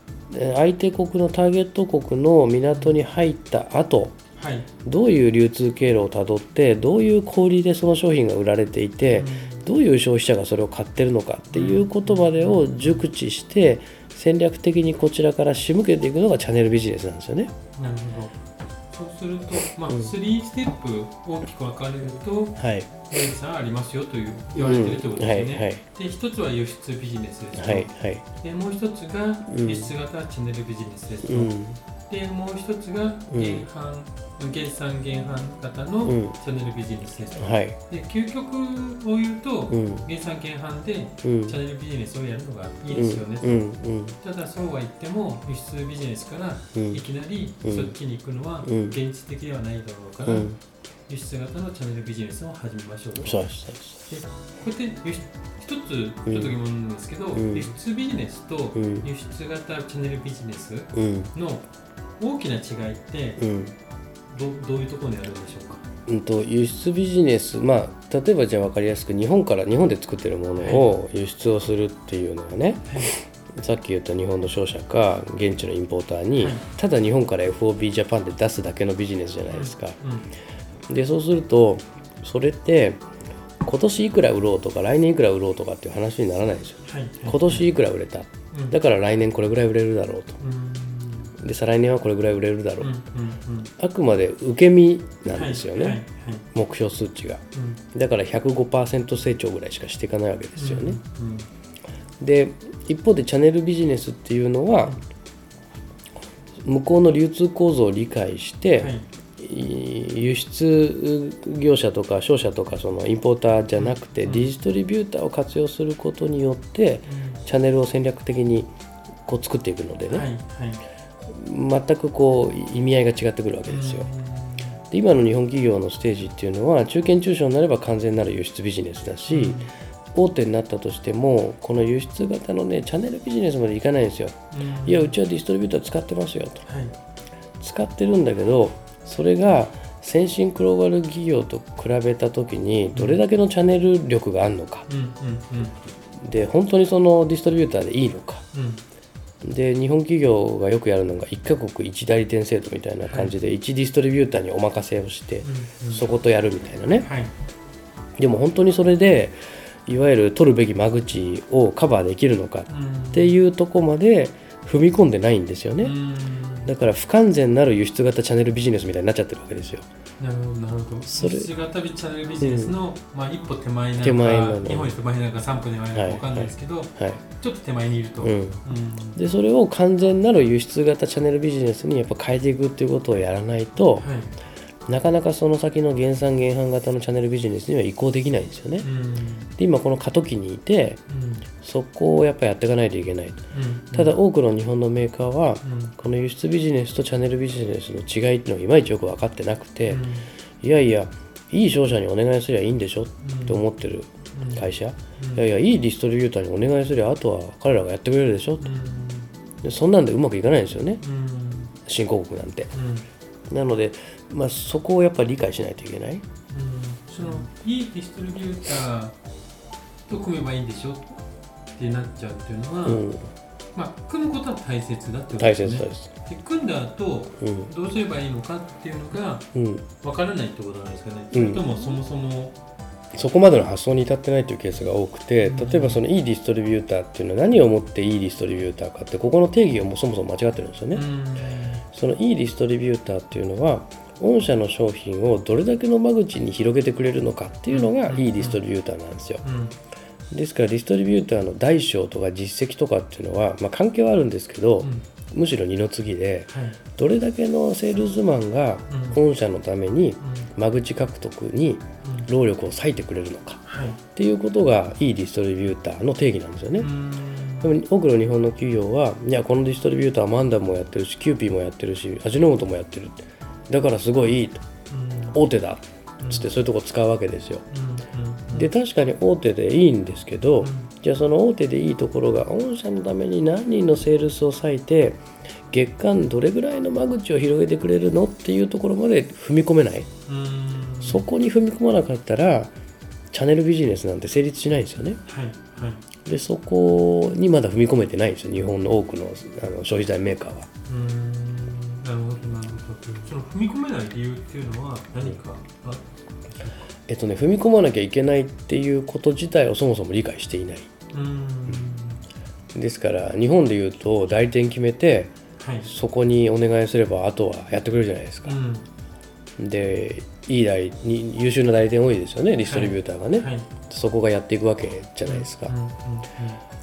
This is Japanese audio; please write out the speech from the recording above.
えー相手国のターゲット国の港に入った後はい。どういう流通経路をたどってどういう小売りでその商品が売られていて、どういう消費者がそれを買ってるのかっていうことまでを熟知して戦略的にこちらから仕向けていくのがチャンネルビジネスなんですよね。なるほどそうするとまあ3ステップ大きく分かれるとはい、森さんありますよという言われてるってことですね、うん。はいはい。で一つは輸出ビジネスですと、はいはい。でもう一つがうん。輸出型チャンネルビジネスですと、うんでもう一つが減販、減産減販型のうん。チャンネルビジネスです。と、はい。で究極を言うと、うん。減産減販でうん。チャンネルビジネスをやるのがいいうん。ですよねただそうは言っても輸出ビジネスからうん。いきなりうん。そっちに行くのはうん。現実的ではないだろうから、うん。輸出型のチャンネルビジネスを始めましょうと。そうですでこうやって一つちょっと疑問なんですけど、うん。輸出ビジネスとうん。輸出型チャンネルビジネスうん。の大きな違いってうん。どどういうところにあるんでしょうか？うんと輸出ビジネスまあ例えばじゃあ分かりやすく日本から日本で作ってるものを輸出をするっていうのはね、さっき言った日本の商社か現地のインポーターに、はい。ただ日本から FOB ジャパンで出すだけのビジネスじゃないですか、うんでそうするとそれって今年いくら売ろうとか来年いくら売ろうとかっていう話にならないんですよはい。今年いくら売れた？うん。だから来年これぐらい売れるだろうと。うんで再来年はこれぐらい売れるだろう、あくまで受け身なんですよね、目標数値が。うん。だから105%成長ぐらいしかしていかないわけですよね、うんで一方でチャンネルビジネスっていうのは向こうの流通構造を理解して、はい。輸出業者とか商社とかそのインポーターじゃなくて、うん。ディストリビューターを活用することによってチャンネルを戦略的にこう作っていくのでね、はいはい全くこう意味合いが違ってくるわけですよ。で今の日本企業のステージっていうのは中堅中小になれば完全なる輸出ビジネスだし、大手になったとしてもこの輸出型のねチャンネルビジネスまでいかないんですよ。いやうちはディストリビューター使ってますよと。はい。使ってるんだけどそれが先進グローバル企業と比べた時にどれだけのチャンネル力があるのか。で本当にそのディストリビューターでいいのか。うんで日本企業がよくやるのが1カ国1代理店制度みたいな感じで1ディストリビューターにお任せをしてうんそことやるみたいなね。はい。でも本当にそれでいわゆる取るべき間口をカバーできるのかっていうとこまで踏み込んでないんですよね。うん。だから不完全なる輸出型チャンネルビジネスみたいになっちゃってるわけですよなるほどなるほど。それ。輸出型チャンネルビジネスの、まあ、一歩手前なのか手前なの日本一手前なのか3歩手前なのか分かんないですけど、はい。ちょっと手前にいると、うん。うん。でそれを完全なる輸出型チャンネルビジネスにやっぱ変えていくっていうことをやらないとはいなかなかその先の減産減販型のチャンネルビジネスには移行できないんですよね。うん。で今この過渡期にいてうん。そこをやっぱやっていかないといけないうん。ただ多くの日本のメーカーはうん。この輸出ビジネスとチャンネルビジネスの違いっていうのがいまいちよく分かってなくて、うん。いやいやいい商社にお願いすりゃいいんでしょ？って思ってる会社、いやいやいいディストリビューターにお願いすりゃあとは彼らがやってくれるでしょ？でそんなんでうまくいかないんですよね。うん。新興国なんて。うんなので、まあ、そこをやっぱり理解しないといけない。そのいいディストリビューターと組めばいいんでしょってなっちゃうっていうのは、うん。まあ、組むことは大切だってこと大ですよね。切で組んだ後うん。どうすればいいのかっていうのがうん。分からないってことなんですかね、うん。それともそもそもそこまでの発想に至ってないというケースが多くてうん。例えばそのいいディストリビューターっていうのは何をもっていいディストリビューターかってここの定義がもうそもそも間違ってるんですよね、うんそのいいディストリビューターっていうのは御社の商品をどれだけの間口に広げてくれるのかっていうのがうん。いいディストリビューターなんですよ。うん。ですからディストリビューターの大小とか実績とかっていうのは、まあ、関係はあるんですけど、うん。むしろ二の次ではい。どれだけのセールスマンがうん。御社のためにうん。間口獲得にうん。労力を割いてくれるのかはい。っていうことがいいディストリビューターの定義なんですよね。うんでも多くの日本の企業はいやこのディストリビューターはマンダムもやってるしキューピーもやってるし味の素もやってるだからすごいいいと。うん。大手だ。っつってそういうとこ使うわけですよ。で確かに大手でいいんですけど、うん。じゃあその大手でいいところが御社のために何人のセールスを割いて月間どれぐらいの間口を広げてくれるのっていうところまで踏み込めない、うん。そこに踏み込まなかったらチャンネルビジネスなんて成立しないんですよね。はいはい。でそこにまだ踏み込めてないんですよ。日本の多くのあの消費財メーカーは。うーん。なるほどなるほど。その踏み込めない理由っていうのは何かあえっとね踏み込まなきゃいけないっていうこと自体をそもそも理解していない。うーん。ですから日本でいうと代理店決めてはい。そこにお願いすればあとはやってくれるじゃないですか。う、ん。でいい代に優秀な代理店多いですよねディストリビューターがね、はい。そこがやっていくわけじゃないですか、うんうんうん。